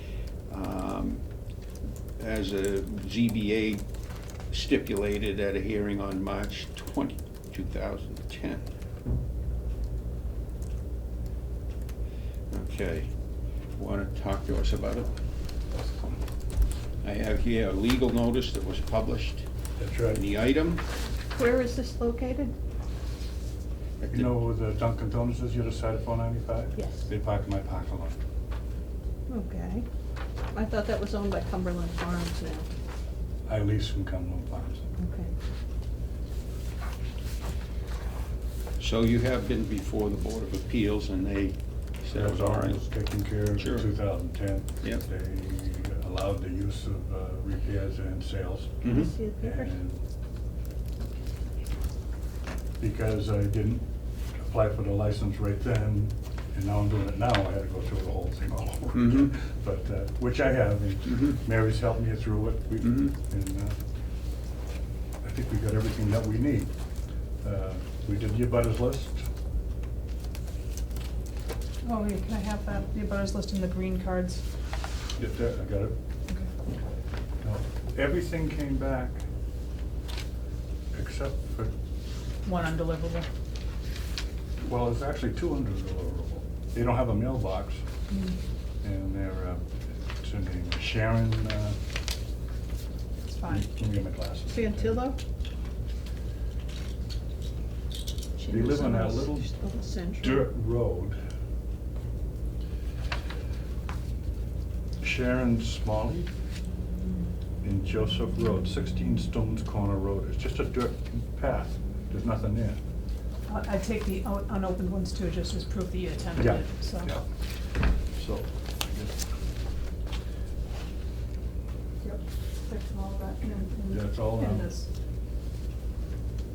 Um, As a ZBA stipulated at a hearing on March 20, 2010. Okay, want to talk to us about it? I have here a legal notice that was published That's in right. the item. Where is this located? at the- You know where the Dunkin' Donuts is, the other side of four ninety-five? Yes. They park in my parking lot. Okay. I thought that was owned by Cumberland Farms now. I lease from Cumberland Farms. Okay. So you have been before the Board of Appeals and they said it was all right. was Taken care of in Sure. two thousand ten. Yep. They allowed the use of uh, repairs and sales. I Mhm. see the papers. And Because I didn't apply for the license right then, and now I'm doing it now, I had to go through the whole thing all over Mhm. again. But, uh, which I have, Mhm. and Mary's helped me through it. We- Mhm. And uh, I think we got everything that we need. Uh, We did the abutters list. Oh, yeah, can I have that, the abutters list and the green cards? Get that, I got it. Okay. No, Everything came back except for, One undeliverable. well, it's actually two hundred deliverable. They don't have a mailbox. And they're, uh, it's her name, Sharon, uh, It's let fine. me- let me get my glasses. Fantillo? She They lives live on that the- little Little Century. Dirt road. Sharon Smalley and Joseph Road, sixteen Stones Corner Road. It's just a dirt path. There's nothing there. I- I'd take the un- unopened ones too, just as proof that you attempted Yeah. it, so. Yeah. So, I guess Yep, that's all that, and- and- That's all, um, And this,